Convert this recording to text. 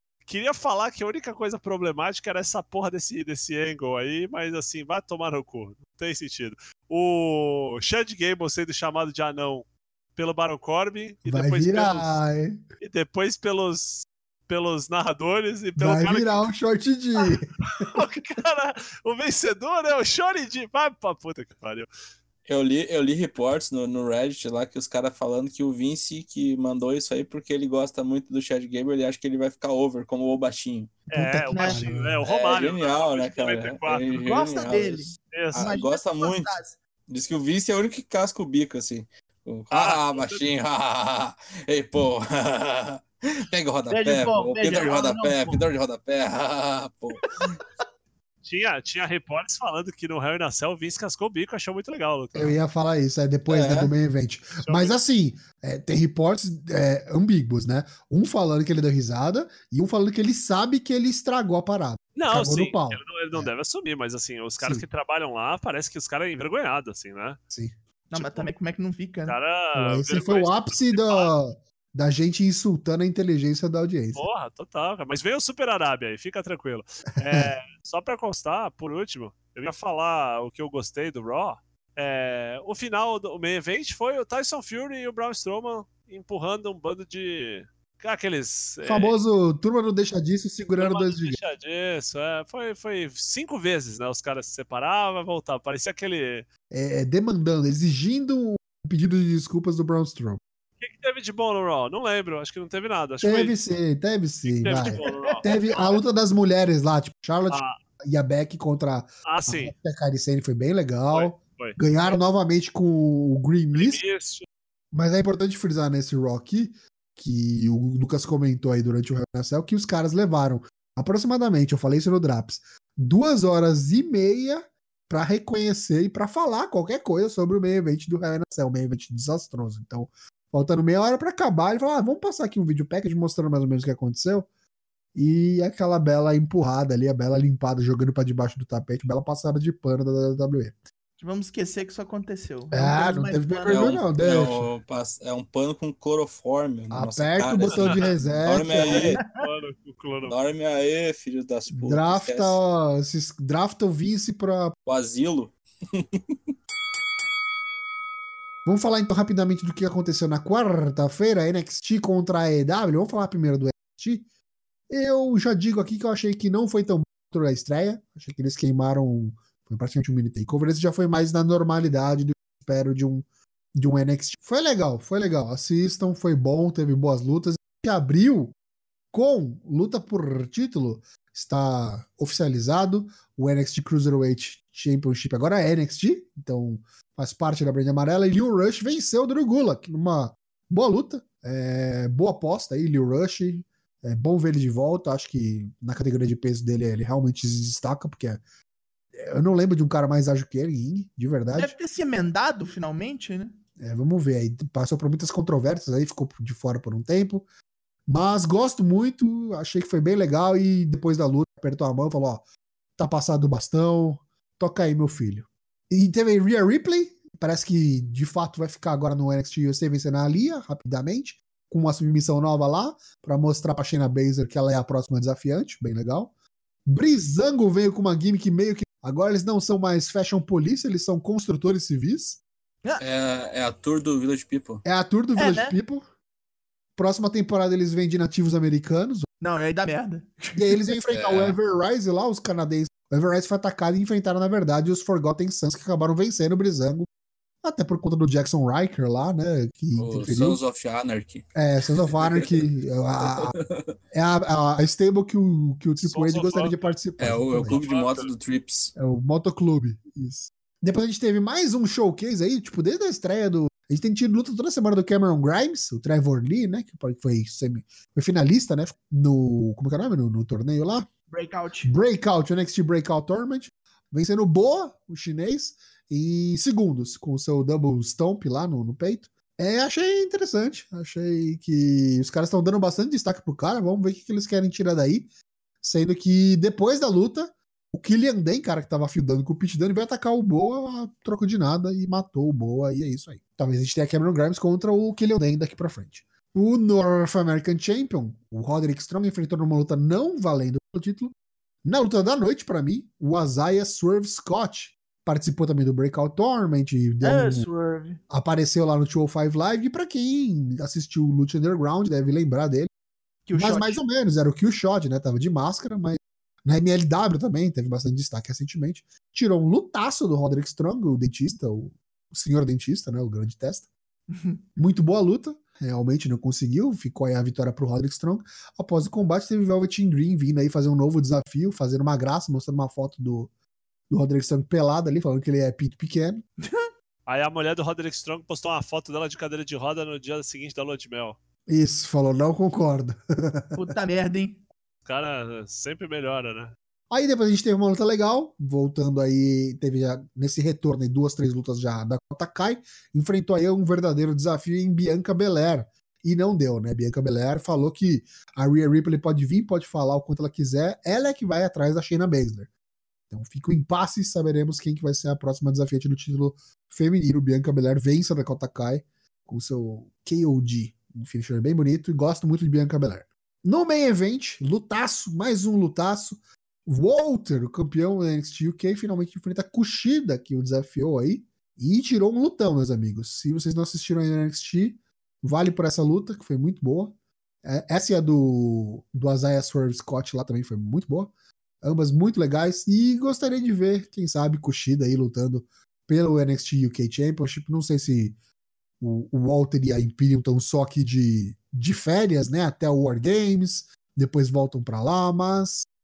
Queria falar que a única coisa problemática era essa porra desse, desse angle aí, mas assim, vai tomar no cu. Não tem sentido. O Chad Gable sendo chamado de anão pelo Baron Corbin e Vai depois, virar, pelos, hein? e depois pelos, pelos narradores e pelo Vai cara, virar um short D. o cara- o vencedor é o Shorty D. Vai pra puta que pariu. Eu li, eu li reports no, no Reddit lá que os caras falando que o Vince que mandou isso aí porque ele gosta muito do Chad Gable, ele acha que ele vai ficar over como o baixinho. É, o baixinho, pariu. é o Romário. é genial, né, cara? 94. É Gosta genial. dele. Isso. Ah, gosta muito. gostasse. Diz que o Vince é o único que casca o bico, assim. O- Ah, Ah, baixinho. Ei, pô. Pega o rodapé, pô, Pintor de rodapé, pintor de rodapé. Ah, pô. Tinha, tinha reportes falando que no Hell in a Cell o Vince cascou o bico, achou muito legal. luta. Eu ia falar isso, é depois É. né, do main event. Mas assim, é, tem reportes é, ambíguos, né? Um falando que ele deu risada e um falando que ele sabe que ele estragou a parada. Não, sim, ele não, ele não É. deve assumir, mas assim, os caras Sim. que trabalham lá, parece que os caras é envergonhado, assim, né? Sim. Não, mas Tipo, também como é que não fica, O né? cara. Esse foi o ápice da, da gente insultando a inteligência da audiência. Porra, total, cara. Mas veio o Super Arábia aí, fica tranquilo. É, só pra constar, por último, eu ia falar o que eu gostei do Raw. É, o final do main event foi o Tyson Fury e o Braun Strowman empurrando um bando de. Aqueles. é, Famoso turma não deixa disso segurando Turma dois não gigantes. deixa disso, é, foi, foi cinco vezes, né? Os caras se separavam, voltavam. Parecia aquele. É, demandando, exigindo um pedido de desculpas do Braun Strowman. O que, teve de bom no Raw? Não lembro, acho que não teve nada. Acho Teve foi. sim, teve sim, teve vai. bom. Teve a luta das mulheres lá, tipo, Charlotte Ah, e a Beck contra ah, sim. a Kairi Sane foi bem legal. Foi, foi. Ganharam novamente com o Green Mist, Mist, mas é importante frisar nesse Rock que o Lucas comentou aí durante o Cell que os caras levaram aproximadamente, eu falei isso no Draps, duas horas e meia pra reconhecer e pra falar qualquer coisa sobre o meio event do Cell, o meio event desastroso. Então, faltando meia hora pra acabar, ele falou: ah, vamos passar aqui um vídeo package mostrando mais ou menos o que aconteceu. E aquela bela empurrada ali, a bela limpada jogando pra debaixo do tapete, bela passada de pano da WWE. Vamos esquecer que isso aconteceu. Ah, não teve É um, não, é, deixa. um, pass- é um pano com nossa Aperta cara, o botão assim. de reset. Olha aí. Dorme aí, filho das putas. Drafta, esses- drafta o Vince pra. O asilo. Vamos falar então rapidamente do que aconteceu na quarta-feira, NXT contra a EW. Vamos falar primeiro do NXT. Eu já digo aqui que eu achei que não foi tão bom a estreia. Achei que eles queimaram. Foi praticamente um mini takeover. Esse já foi mais na normalidade do que eu espero de um, de um NXT. Foi legal, foi legal. Assistam, foi bom, teve boas lutas. Que abriu com luta por título. Está oficializado. O NXT Cruiserweight Championship agora é NXT. Então faz parte da brand amarela. E Liu Rush venceu o Drew Gulak numa boa luta. É, boa aposta aí, Liu Rush. É bom ver ele de volta. Acho que na categoria de peso dele ele realmente se destaca, porque é- eu não lembro de um cara mais ágil que ele, de verdade. Deve ter se emendado finalmente, né? É, vamos ver aí. Passou por muitas controvérsias aí, ficou de fora por um tempo. Mas gosto muito, achei que foi bem legal. E depois da luta, apertou a mão e falou: Ó, tá passado o bastão, toca aí, meu filho. E teve a Rhea Ripley, parece que de fato vai ficar agora no NXT USA vencendo a Alia rapidamente, com uma submissão nova lá, pra mostrar pra Shayna Baszler que ela é a próxima desafiante, bem legal. Brizango veio com uma gimmick meio que. Agora eles não são mais fashion police, eles são construtores civis. É, é a tour do Village People. É a tour do É, Village né? People. Próxima temporada eles vêm de nativos americanos. Não, aí dá merda. E aí eles vão enfrentar É. o Everrise lá, os canadenses. O Everrise foi atacado e enfrentaram, na verdade, os Forgotten Sons que acabaram vencendo o Brizango. Até por conta do Jackson Riker lá, né? Que. Sons of Anarchy. É, Sons of Anarchy. a- É a, a, a stable que o, que o Triple H gostaria de participar. É o, é o clube de moto do Trips. É o Motoclube, isso. Depois a gente teve mais um showcase aí, tipo, desde a estreia do. A gente tem tido luta toda semana do Cameron Grimes, o Trevor Lee, né? Que foi, semi, foi finalista, né? No. Como que é o nome? No, no torneio lá. Breakout. Breakout, o NXT Breakout Tournament. Vencendo Boa, o chinês, em segundos, com o seu double stomp lá no, no peito. É, achei interessante. Achei que os caras estão dando bastante destaque pro cara. Vamos ver o que, que eles querem tirar daí. Sendo que depois da luta, o Killian Dan, cara, que tava fildando com o Pit Dunne, vai atacar o Boa a troco de nada e matou o Boa, e é isso aí. Talvez a gente tenha Cameron Grimes contra o Killian Dan daqui pra frente. O North American Champion, o Roderick Strong, enfrentou numa luta não valendo o título. Na luta da noite, pra mim, o Isaiah Swerve Scott participou também do Breakout Tournament, É, um- Swerve. apareceu lá no 205 Live, e pra quem assistiu o Lucha Underground deve lembrar dele. Mas shot. mais ou menos, era o Kill Shot, né? Tava de máscara, mas na MLW também teve bastante destaque recentemente. Tirou um lutaço do Roderick Strong, o dentista, o, o senhor dentista, né? O grande testa. Muito boa luta, realmente não conseguiu, ficou aí a vitória pro Roderick Strong. Após o combate, teve Velveteen Green vindo aí fazer um novo desafio, fazendo uma graça, mostrando uma foto do, do Roderick Strong pelado ali, falando que ele é pinto pequeno. Aí a mulher do Roderick Strong postou uma foto dela de cadeira de roda no dia seguinte da lua de mel. Isso, falou, não concordo. Puta merda, hein? Cara sempre melhora, né? Aí depois a gente teve uma luta legal, voltando aí, teve já, nesse retorno aí, duas, três lutas já da Kota Kai, enfrentou aí um verdadeiro desafio em Bianca Belair, e não deu, né? Bianca Belair falou que a Rhea Ripley pode vir, pode falar o quanto ela quiser, ela é que vai atrás da Shayna Baszler. Então fica o impasse e saberemos quem que vai ser a próxima desafiante do título feminino. Bianca Belair vence a Dakota Kai com seu KOD, um finisher bem bonito, e gosto muito de Bianca Belair. No main event, lutaço, mais um lutaço, Walter, o campeão da NXT UK, finalmente enfrenta Kushida, que o desafiou aí, e tirou um lutão, meus amigos. Se vocês não assistiram ainda NXT, vale por essa luta, que foi muito boa. É, Essa e a do, do Isaiah Swerve Scott lá também foi muito boa. Ambas muito legais. E gostaria de ver, quem sabe, Kushida aí lutando pelo NXT UK Championship. Não sei se o, o Walter e a Imperium estão só aqui de, de férias, né? Até o War Games. Depois voltam pra lá, mas